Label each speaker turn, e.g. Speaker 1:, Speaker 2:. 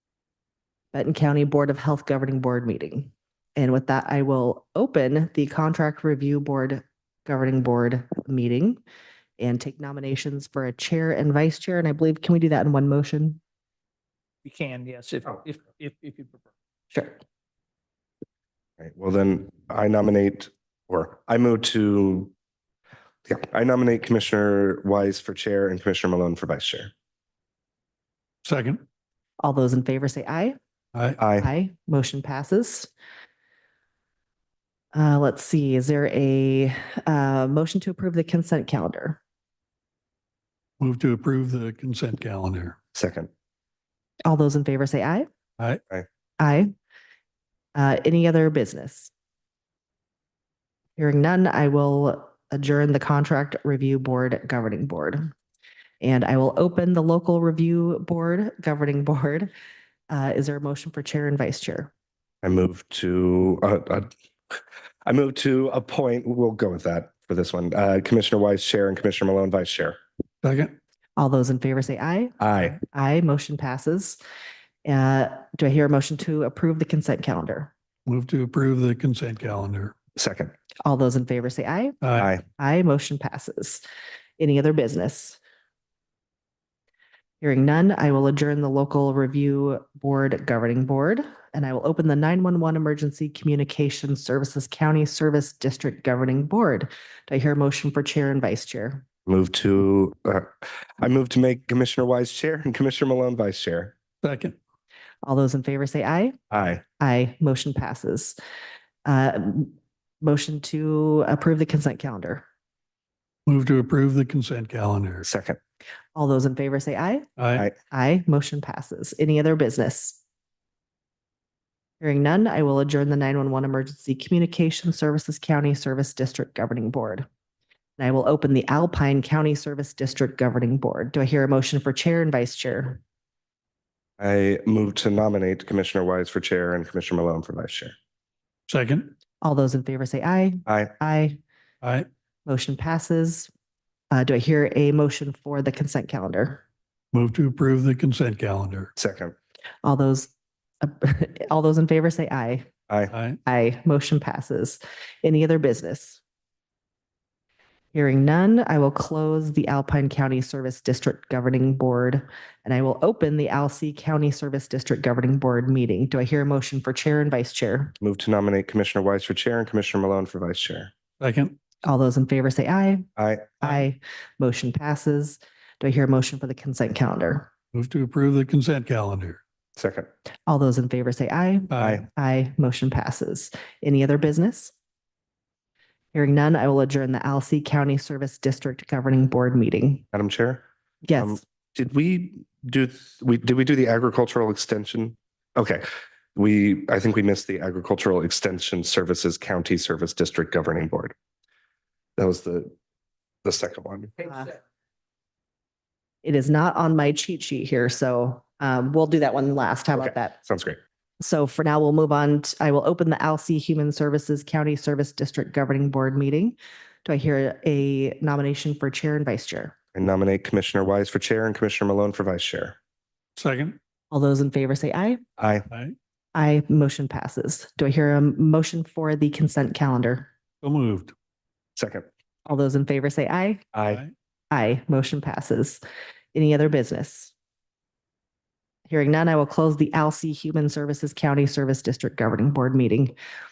Speaker 1: Benton County Board of Health Governing Board meeting. And with that, I will open the Contract Review Board Governing Board meeting and take nominations for a chair and vice chair. And I believe, can we do that in one motion?
Speaker 2: You can, yes, if, if, if, if you prefer.
Speaker 1: Sure.
Speaker 3: Right, well then I nominate, or I move to, yeah, I nominate Commissioner Wise for Chair and Commissioner Malone for Vice Chair.
Speaker 4: Second.
Speaker 1: All those in favor say aye.
Speaker 4: I,
Speaker 3: Aye.
Speaker 1: Aye. Motion passes. Uh, let's see, is there a, uh, motion to approve the consent calendar?
Speaker 4: move to approve the consent calendar.
Speaker 3: Second.
Speaker 1: All those in favor say aye.
Speaker 4: Aye.
Speaker 3: Aye.
Speaker 1: Aye. Uh, any other business? Hearing none, I will adjourn the Contract Review Board Governing Board. And I will open the Local Review Board Governing Board. Uh, is there a motion for Chair and Vice Chair?
Speaker 3: I move to, uh, uh, I move to appoint, we'll go with that for this one, uh, Commissioner Wise Chair and Commissioner Malone Vice Chair.
Speaker 4: Second.
Speaker 1: All those in favor say aye.
Speaker 3: Aye.
Speaker 1: Aye, motion passes. Uh, do I hear a motion to approve the consent calendar?
Speaker 4: Move to approve the consent calendar.
Speaker 3: Second.
Speaker 1: All those in favor say aye.
Speaker 4: Aye.
Speaker 3: Aye.
Speaker 1: Aye, motion passes. Any other business? Hearing none, I will adjourn the local review board governing board, and I will open the 911 Emergency Communication Services County Service District Governing Board. Do I hear a motion for chair and vice chair?
Speaker 3: Move to, uh, I move to make Commissioner Wise Chair and Commissioner Malone Vice Chair.
Speaker 4: Second.
Speaker 1: All those in favor say aye.
Speaker 3: Aye.
Speaker 1: Aye, motion passes. Uh, m- Motion to approve the consent calendar.
Speaker 4: Move to approve the consent calendar.
Speaker 3: Second.
Speaker 1: All those in favor say aye.
Speaker 4: Aye.
Speaker 1: Aye, motion passes. Any other business? Hearing none, I will adjourn the 911 Emergency Communication Services County Service District Governing Board. And I will open the Alpine County Service District Governing Board. Do I hear a motion for Chair and Vice Chair?
Speaker 3: I move to nominate Commissioner Wise for Chair and Commissioner Malone for Vice Chair.
Speaker 4: Second.
Speaker 1: All those in favor say aye.
Speaker 3: Aye.
Speaker 1: Aye,
Speaker 4: Aye.
Speaker 1: motion passes. Uh, Do I hear a motion for the consent calendar?
Speaker 4: Move to approve the consent calendar.
Speaker 3: Second.
Speaker 1: All those, uh, all those in favor say aye.
Speaker 3: Aye.
Speaker 4: Aye.
Speaker 1: Aye, motion passes. Any other business? Hearing none, I will close the Alpine County Service District Governing Board and I will open the Alsea County Service District Governing Board meeting. Do I hear a motion for Chair and Vice Chair?
Speaker 3: Move to nominate Commissioner Wise for Chair and Commissioner Malone for Vice Chair.
Speaker 4: Second.
Speaker 1: All those in favor say aye.
Speaker 3: Aye.
Speaker 1: Aye, motion passes. Do I hear a motion for the consent calendar?
Speaker 4: Move to approve the consent calendar.
Speaker 3: Second.
Speaker 1: All those in favor say aye.
Speaker 3: Aye.
Speaker 1: Aye, motion passes. Any other business? Hearing none, I will adjourn the Alsea County Service District Governing Board meeting.
Speaker 3: Madam Chair, Um,
Speaker 1: Yes,
Speaker 3: did we do, we, did we do the agricultural extension? Okay. We, I think we missed the Agricultural Extension Services County Service District Governing Board. That was the, the second one.
Speaker 1: Uh, it is not on my cheat sheet here, so um, we'll do that one last. How about
Speaker 3: Okay.
Speaker 1: that?
Speaker 3: Sounds great.
Speaker 1: So for now, we'll move on. t- I will open the Alsea Human Services County Service District Governing Board meeting. Do I hear a nomination for Chair and Vice Chair?
Speaker 3: I nominate Commissioner Wise for Chair and Commissioner Malone for Vice Chair.
Speaker 4: Second.
Speaker 1: All those in favor say aye.
Speaker 3: Aye.
Speaker 4: Aye.
Speaker 1: Aye, motion passes. Do I hear a motion for the consent calendar?
Speaker 4: So moved.
Speaker 3: Second.
Speaker 1: All those in favor say aye.
Speaker 3: Aye.
Speaker 1: Aye, motion passes. Any other business? Hearing none, I will close the Alsea Human Services County Service District Governing Board meeting.